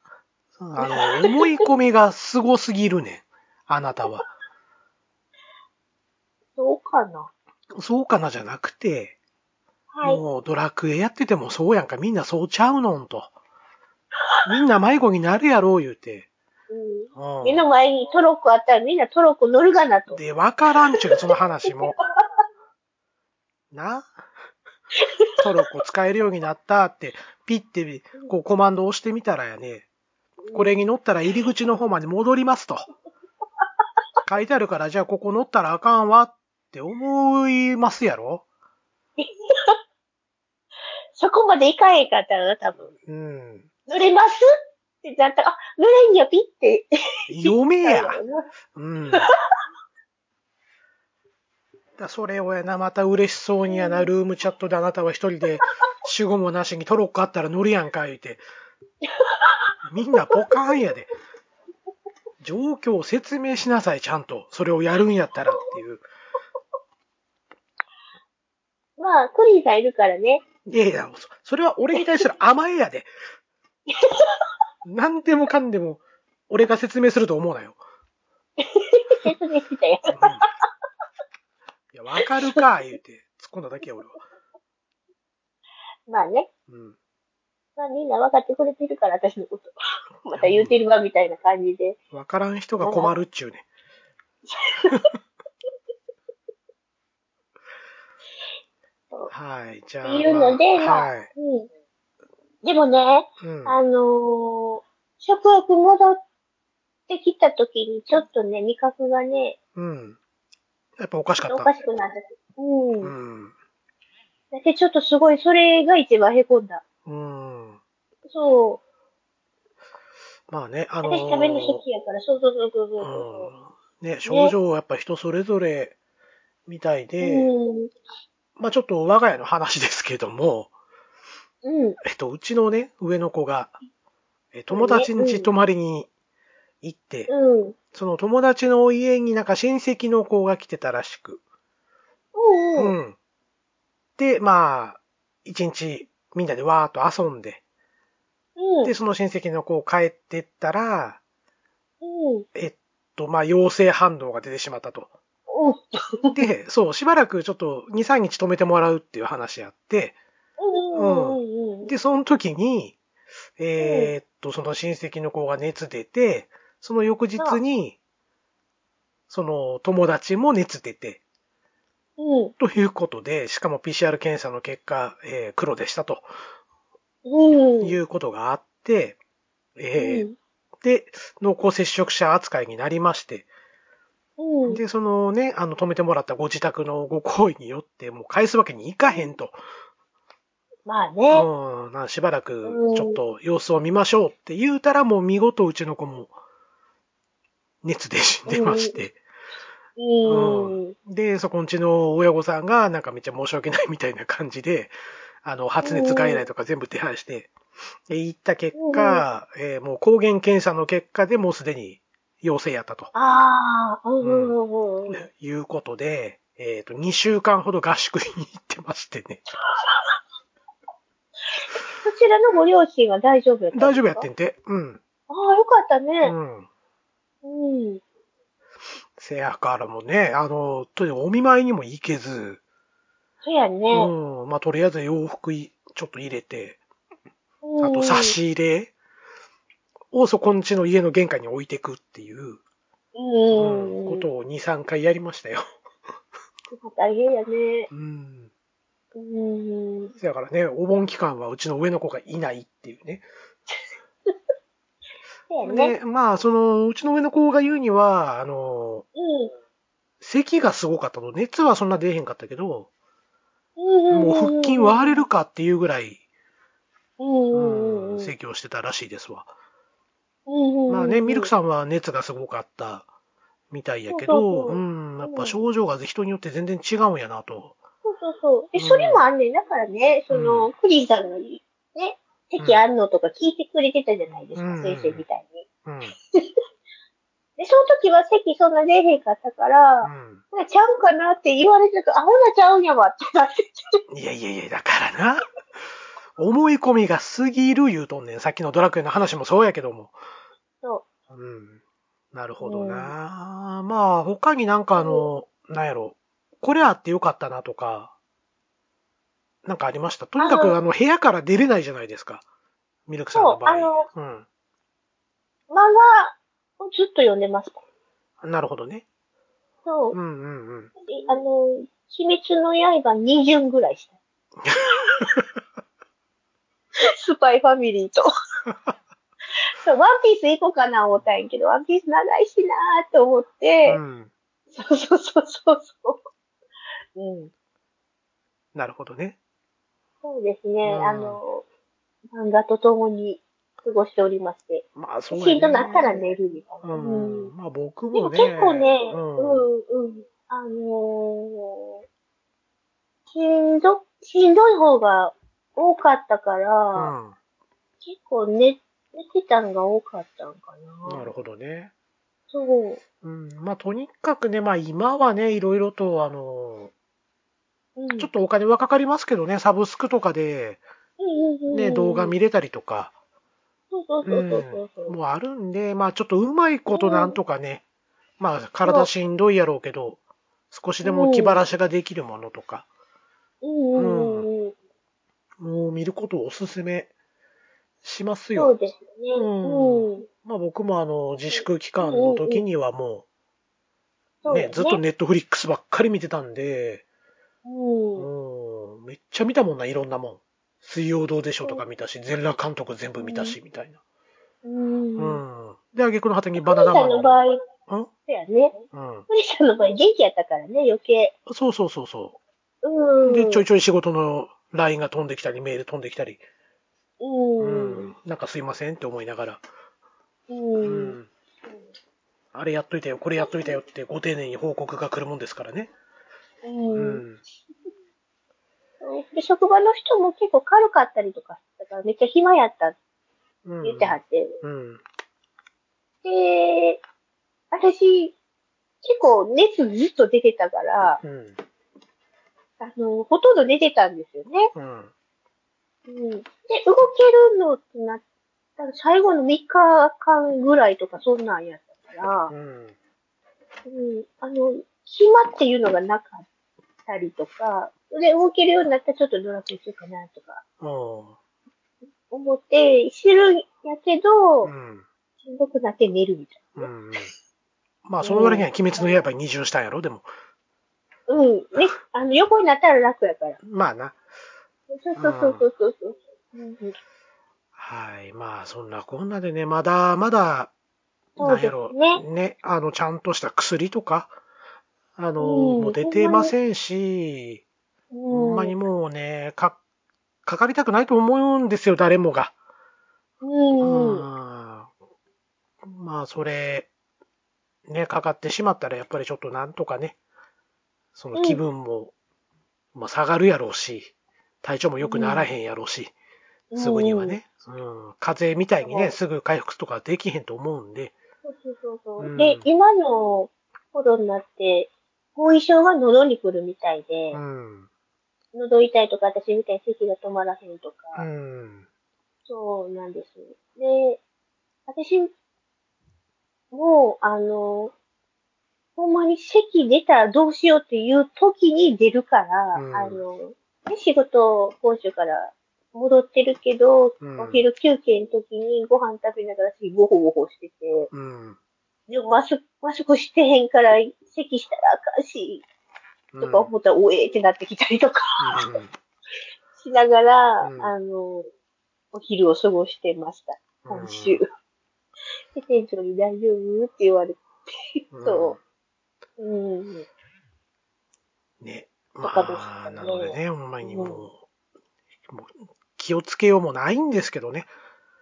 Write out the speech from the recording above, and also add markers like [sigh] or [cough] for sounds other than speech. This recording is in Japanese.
あの、思い込みがすごすぎるねん。あなたは。そうかな。そうかなじゃなくて、はい。もうドラクエやっててもそうやんか、みんなそうちゃうのんと。みんな迷子になるやろう言うて。ううんん、目の前にトロッコあったらみんなトロッコ乗るがなと。で、わからんちゅう、その話も。なトロッコ使えるようになったって、ピッて、こうコマンド押してみたらやね、これに乗ったら入り口の方まで戻りますと。書いてあるから、じゃあここ乗ったらあかんわって思いますやろそこまで行かへんかったらな、多分。うん。乗れますってなったら、あ、乗れんや、ピッて。読めやなるほどなうん。だそれをやな、また嬉しそうにやな、ルームチャットであなたは一人で主語もなしにトロッコあったら乗るやんか、言うて。みんなポカーンやで。状況を説明しなさい、ちゃんと。それをやるんやったらっていう。まあ、クリーさんいるからね。 [laughs] いやいや、そそれは俺に対する甘えやで。何でもかんでも、俺が説明すると思うなよ。説明してたやん。うんいや、わかるか、言うて。突っ込んだだけや、俺は。まあね。うん。まあみんな分かってくれてるから、私のこと。また言うてるわ、みたいな感じで。わからん人が困るっちゅうね。 [laughs] はい、じゃあ。っていうので、まあまあ、はい。うん。でもね、うん。あのー、食欲戻ってきた時に、ちょっとね、味覚がね、うん。やっぱおかしかおっかた。しくなった。うん。うん。だけどちょっとすごい、それが一番凹んだ。うん。そう。まあね、あのー私食べるの好きやから、そうそうそうそうそうそう。うん。ね、症状はやっぱ人それぞれみたいで、うん。まあちょっと我が家の話ですけども、うん。えっと、うちのね、上の子が、え友達ん家泊まりに行って、うん。うんその友達の家になんか親戚の子が来てたらしく。うん。うん。ん。で、まあ、一日みんなでわーっと遊んで、で、その親戚の子帰ってったら、うん。えっと、まあ、陽性反応が出てしまったと。うん。で、そう、しばらくちょっと2、3日止めてもらうっていう話やって、うん。うん。で、その時に、えーっと、その親戚の子が熱出て、その翌日に、その友達も熱出て、うん。ということで、しかも PCR 検査の結果、えー黒でしたとうん。いうことがあって、えーうん。で、濃厚接触者扱いになりまして、うん。で、そのね、あの、止めてもらったご自宅のご行為によって、もう返すわけにいかへんと、まあうね。ん、なしばらくちょっと様子を見ましょうって言うたら、もう見事うちの子も熱で死んでまして、うん。で、そこんちの親御さんが、なんかめっちゃ申し訳ないみたいな感じで、あの、発熱外来とか全部手配して、で、行った結果、えーもう抗原検査の結果でもうすでに陽性やったとああ。うん。うん。うん。いうことで、えっ、と、2週間ほど合宿に行ってましてね。そちらのご両親は大丈夫やったんで大す丈か夫やってんて。うん。ああ、よかったうね。ん。うん。せやからもね、あの、とにかくお見舞いにも行けず、そうやうね。ん。まあ、とりあえず洋服いちょっと入れて、うん。あと差し入れをそこんちの家の玄関に置いてくっていう、うん。ことを2、3回やりましたよ。大変やね。うん。うん。だからね、お盆期間はうちの上の子がいないっていうね。そうやね。で、まあ、その、うちの上の子が言うには、あの、うん。咳がすごかったと。熱はそんな出えへんかったけど、うんうんうんもううん腹筋割れるかっていうぐらい、うんう、うんうんん。咳をしてたらしいですわ。うんうんうんまあね、ミルクさんは熱がすごかったみたいやけそうそど、うう、そうんやっぱ症状が人によって全然違うんやなと。そうそうそう。で、うんそれもあんねん。だからね、その、うクリーさんの、ね、席あるのとか聞いてくれてたじゃないですか、うん先生みたいに。うん、うん、で、その時は席そんな出えへんかったから、なんかちゃうかなって言われてたあ、ほなちゃうんやわってなって。 [laughs] いやいやいや、だからな。思い込みが過ぎる言うとんねん。さっきのドラクエの話もそうやけども。。そううん。なるほどな。まあ、他になんかあの、なんやろ。これあってよかったなとか、なんかありました。とにかあくのあの、部屋から出れないじゃないですか。ミルクさんの場合。そううん。漫画をずっと読んでました。なるほどね。そう。うんうんうん。あの、秘密の刃2巡ぐらい [laughs] した。スパイファミリーと。 [laughs] そう、ワンピース行こうかな思ったんやけど、ワンピース長いしなーと思って、うん。そうそうそうそうそう。うん。なるほどね。そうですね、うんあの、漫画と共に過ごしておりまして、まあ、そしうやんどなったら寝るみたいうな。ん。まあ、僕でももね。結構ね、ううんん、うん、あのー、しんど、しんどい方が多かったから、うん。結構寝、寝てたんが多かったんかな。なるほどね。そう。うん。まあ、とにかくね、まあ、今はね、いろいろと、あの、うん、ちょっとお金はかかりますけどね、サブスクとかで、うんうんうん、ね、動画見れたりとか、そうそううそうそうそう。ん、もうあるんで、まあ、ちょっとうまいことなんとかね、まあ、体しんどいやろうけど、少しでも気晴らしができるものとか、うんうんうんうん。もう見ることをおすすめしますよそ。うですね。ううんん。まあ僕もあの自粛期間の時にはもそううね、ですずっとネットフリックスばっかり見てたんで、うん。うん、めっちゃ見たもんな、いろんなもん。水曜どうでしょうとか見たし、全裸監督全部見たし、みたいな。うん。ううん。ん。で、挙句の果てにバナさナマんンの場合、も。そうやね。うんうん。クリさんの場合元気やったからね、余計。そうそうそうそうん。う。で、ちょいちょい仕事の LINE が飛んできたり、メール飛んできたり、ううんん。なんかすいませんって思いながら、う。うんん。あれやっといたよ、これやっといたよってご丁寧に報告が来るもんですからね。ううん。ん。で、職場の人も結構軽かったりとか、だからめっちゃ暇やったってうん言ってはって。うん。で、私、結構熱ずっと出てたから、うん。あの、ほとんど寝てたんですよね。うん。うん。で、動けるのってなったら、最後の3日間ぐらいとかそんなんやったからう、うん。ん。あの、暇っていうのがなかったりとか、で、動けるようになったらちょっとドラクエしようかなとか、うん。思って、知るんやけど、うん。しんどくなって寝るみたいうん。まあ、その割には鬼滅の刃に二重したんやろ、でも。な。うん。ね、あの、横になったら楽やから。まあな。そうそうそうそうそうそう。うんうんはい。まあ、そんなこんなでね、まだ、まだ、そうなんですやねろ、ね、あの、ちゃんとした薬とか、あの、うんもう出てませんし、ほんまにもうね、か、かかりたくないと思うんですよ、誰もが。うん。うん。うんまあ、それ、ね、かかってしまったら、やっぱりちょっとなんとかね、その気分も、まあ、下がるやろうし、体調も良くならへんやろうし、すぐにはね、うん、風邪みたいにね、すぐ回復とかできへんと思うんで、そうそうそうそう、うんで、今の頃になって、後遺症が喉に来るみたいでう、ん、喉痛いとか私みたいに咳が止まらへんとか、うん、そうなんです。で、私、もう、あの、ほんまに席出たらどうしようっていう時に出るから、うんあの、ね仕事、講習から戻ってるけど、うんお昼休憩の時にご飯食べながら私ゴホゴホしてて、うん。でもマスク、マスクしてへんから席したらあかんし、うんとか思ったら、おえーってなってきたりとかうんしながら、うん [laughs] あの、お昼を過ごしてました。今週。で、店長に大丈夫って言われて、そう。うん。ね。とまかですかねあ、なのでね、ほんまにもう、もう気をつけようもないんですけどね。